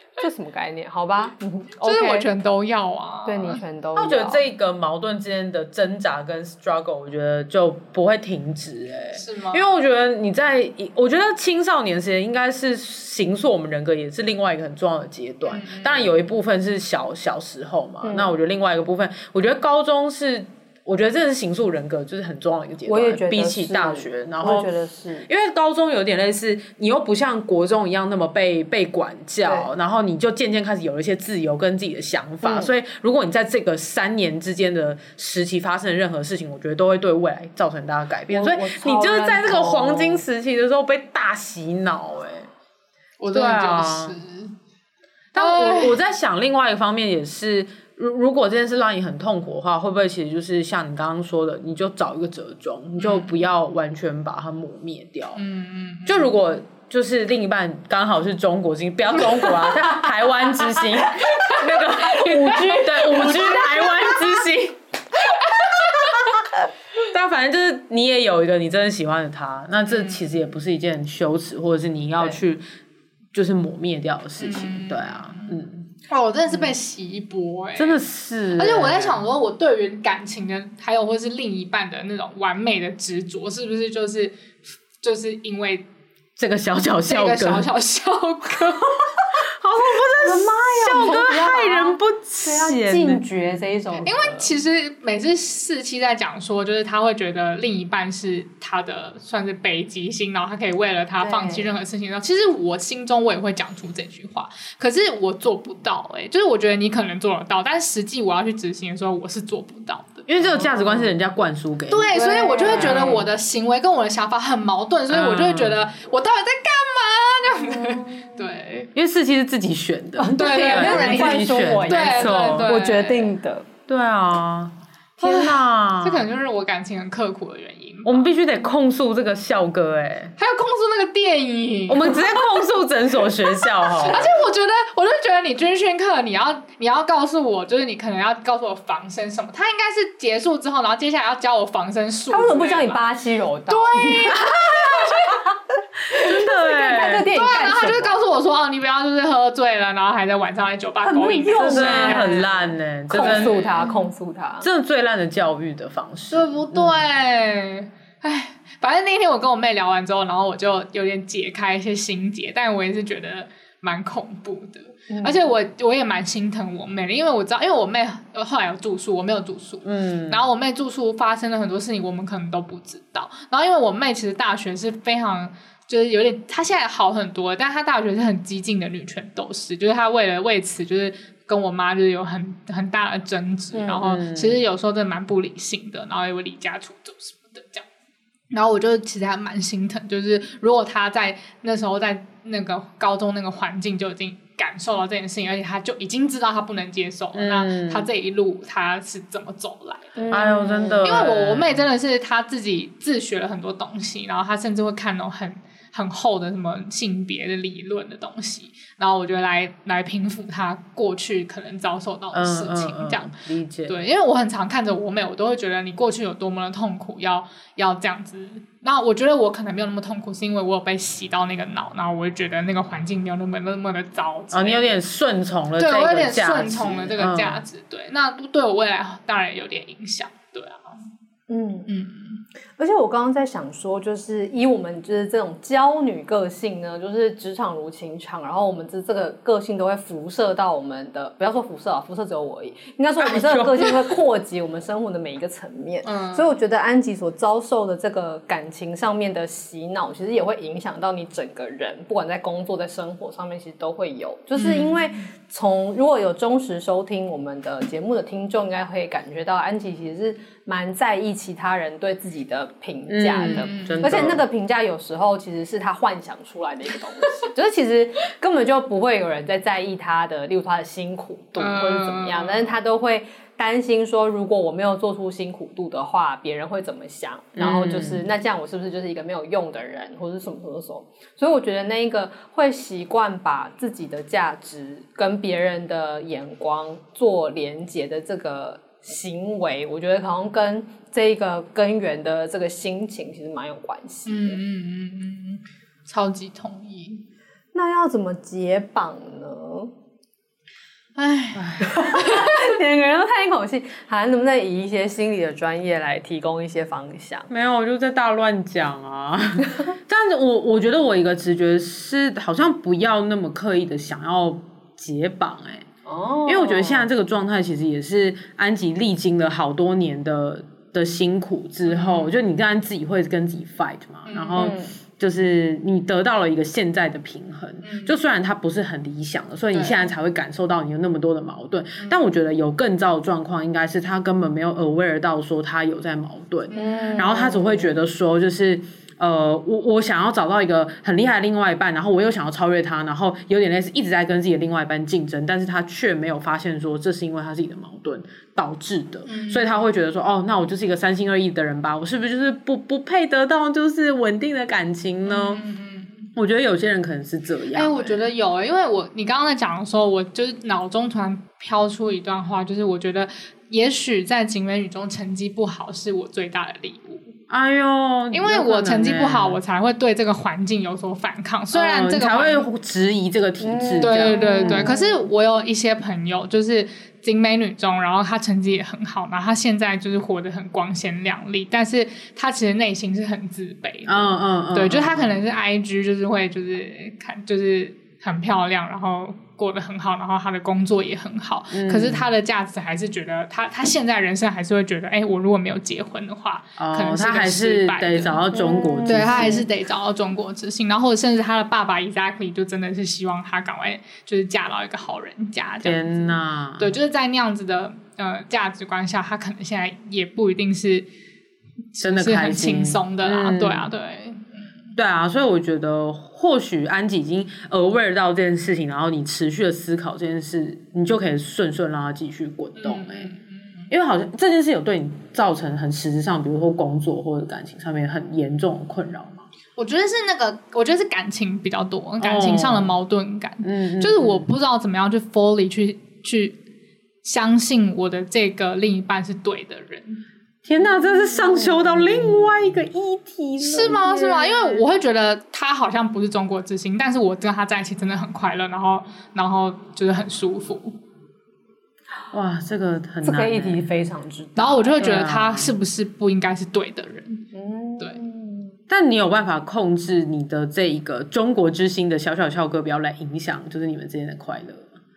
这什么概念？好吧，就是我全都要啊，对你全都要。那我觉得这个矛盾之间的挣扎跟 struggle，我觉得就不会停止哎、欸，是吗？因为我觉得你在，我觉得青少年时间应该是形塑我们人格，也是另外一个很重要的阶段。嗯、当然有一部分是小小时候嘛，嗯、那我觉得另外一个部分，我觉得高中是。我觉得这是形塑人格，就是很重要的一个阶段。我也觉得比起大学，然后我觉得是，因为高中有点类似，你又不像国中一样那么被被管教，然后你就渐渐开始有了一些自由跟自己的想法。嗯、所以，如果你在这个三年之间的时期发生的任何事情，我觉得都会对未来造成很大的改变。所以，你就是在这个黄金时期的时候被大洗脑、欸，哎，我真的就是。但我我在想，另外一个方面也是。如如果这件事让你很痛苦的话，会不会其实就是像你刚刚说的，你就找一个折中，你就不要完全把它抹灭掉。嗯嗯。就如果就是另一半刚好是中国星，不要中国啊，像台湾之星，那个五 G 对五 G 台湾之星。但反正就是你也有一个你真的喜欢的他，那这其实也不是一件羞耻，或者是你要去就是抹灭掉的事情。对啊，嗯。哦，我真的是被洗一波哎、欸，真的是。而且我在想说，我对于感情的，还有或是另一半的那种完美的执着，是不是就是就是因为这个小小笑哥，小小笑哥。我的妈呀！笑哥害人不浅，禁绝这一种。因为其实每次四期在讲说，就是他会觉得另一半是他的算是北极星，然后他可以为了他放弃任何事情。然后其实我心中我也会讲出这句话，可是我做不到哎、欸。就是我觉得你可能做得到，但实际我要去执行的时候，我是做不到的。因为这个价值观是人家灌输给你。对，所以我就会觉得我的行为跟我的想法很矛盾，所以我就会觉得我到底在干嘛？对，因为四期是自己选的，对，没有人灌输我，对对，我决定的。对啊，天哪，这可能就是我感情很刻苦的原因。我们必须得控诉这个校哥，哎，还有控诉那个电影，我们直接控诉整所学校 哈。而且我觉得，我就觉得你军训课，你要你要告诉我，就是你可能要告诉我防身什么。他应该是结束之后，然后接下来要教我防身术。他为什么不教你巴西柔道？对。真的哎，对，然后他就告诉我说：“哦，你不要就是喝醉了，然后还在晚上在酒吧勾引。”真的很烂呢，控诉他，控诉他，这是最烂的教育的方式，对不对？哎、嗯，反正那天我跟我妹聊完之后，然后我就有点解开一些心结，但我也是觉得蛮恐怖的，嗯、而且我我也蛮心疼我妹的，因为我知道，因为我妹后来有住宿，我没有住宿，嗯，然后我妹住宿发生了很多事情，我们可能都不知道。然后因为我妹其实大学是非常。就是有点，她现在好很多，但她大学是很激进的女权斗士，就是她为了为此，就是跟我妈就是有很很大的争执，嗯、然后其实有时候真的蛮不理性的，然后又离家出走什么的这样。然后我就其实还蛮心疼，就是如果她在那时候在那个高中那个环境就已经感受到这件事情，而且她就已经知道她不能接受，嗯、那她这一路她是怎么走来的？哎呦，真的，因为我我妹真的是她自己自学了很多东西，然后她甚至会看到很。很厚的什么性别的理论的东西，然后我觉得来来平复他过去可能遭受到的事情，嗯嗯嗯、这样理解。对，因为我很常看着我妹，我都会觉得你过去有多么的痛苦，要要这样子。那我觉得我可能没有那么痛苦，是因为我有被洗到那个脑，然后我就觉得那个环境没有那么那么的糟。啊，你有点顺从了，对，我有点顺从了这个价值。嗯、对，那对我未来当然有点影响。对啊，嗯嗯。而且我刚刚在想说，就是以我们就是这种娇女个性呢，就是职场如情场，然后我们这这个个性都会辐射到我们的，不要说辐射啊，辐射只有我而已，应该说我们这个个性会扩及我们生活的每一个层面。嗯，所以我觉得安吉所遭受的这个感情上面的洗脑，其实也会影响到你整个人，不管在工作在生活上面，其实都会有。就是因为从如果有忠实收听我们的节目的听众，应该会感觉到安吉其实是蛮在意其他人对自己的评价的，嗯、而且那个评价有时候其实是他幻想出来的一个东西，就是其实根本就不会有人在在意他的，例如他的辛苦度或者怎么样，嗯、但是他都会担心说，如果我没有做出辛苦度的话，别人会怎么想？然后就是、嗯、那这样我是不是就是一个没有用的人，或者什么什么什么？所以我觉得那一个会习惯把自己的价值跟别人的眼光做连结的这个。行为，我觉得可能跟这个根源的这个心情其实蛮有关系的。嗯嗯嗯嗯，超级同意。那要怎么解绑呢？哎，两个人都叹一口气，还能不能以一些心理的专业来提供一些方向？没有，我就在大乱讲啊。但是我我觉得我一个直觉是，好像不要那么刻意的想要解绑、欸，哎。哦，因为我觉得现在这个状态其实也是安吉历经了好多年的的辛苦之后，嗯、就你当然自己会跟自己 fight 嘛，嗯、然后就是你得到了一个现在的平衡，嗯、就虽然它不是很理想的，所以你现在才会感受到你有那么多的矛盾，嗯、但我觉得有更糟的状况应该是他根本没有 aware 到说他有在矛盾，嗯、然后他只会觉得说就是。呃，我我想要找到一个很厉害的另外一半，然后我又想要超越他，然后有点类似一直在跟自己的另外一半竞争，但是他却没有发现说这是因为他自己的矛盾导致的，嗯、所以他会觉得说，哦，那我就是一个三心二意的人吧，我是不是就是不不配得到就是稳定的感情呢？我觉得有些人可能是这样、欸。哎、欸，我觉得有、欸，因为我你刚刚在讲的时候，我就是脑中突然飘出一段话，就是我觉得也许在警美女中成绩不好是我最大的礼物。哎呦，因为我成绩不好，我才会对这个环境有所反抗。虽然这个才会质疑这个体制。对对对对，可是我有一些朋友，就是景美女中，然后她成绩也很好，然后她现在就是活得很光鲜亮丽，但是她其实内心是很自卑。嗯嗯嗯，对，就她可能是 IG，就是会就是看就是很漂亮，然后。过得很好，然后他的工作也很好，嗯、可是他的价值还是觉得他他现在人生还是会觉得，哎，我如果没有结婚的话，哦、可能是他还是得找到中国之，对他还是得找到中国之幸，然后甚至他的爸爸 exactly 就真的是希望他赶快就是嫁到一个好人家这样子，天哪，对，就是在那样子的呃价值观下，他可能现在也不一定是真的是很轻松的啦，嗯、对啊，对。对啊，所以我觉得或许安吉已经 aware 到这件事情，然后你持续的思考这件事，你就可以顺顺让它继续滚动哎、欸，嗯、因为好像这件事有对你造成很实质上，比如说工作或者感情上面很严重的困扰吗？我觉得是那个，我觉得是感情比较多，感情上的矛盾感，嗯，就是我不知道怎么样去 fully 去去相信我的这个另一半是对的人。天呐，这是上修到另外一个议题了，是吗？是吗？因为我会觉得他好像不是中国之星，但是我跟他在一起真的很快乐，然后然后就是很舒服。哇，这个很难，这个议题非常之。然后我就会觉得他是不是不应该是对的人？嗯，对。但你有办法控制你的这一个中国之星的小小校歌，不要来影响，就是你们之间的快乐。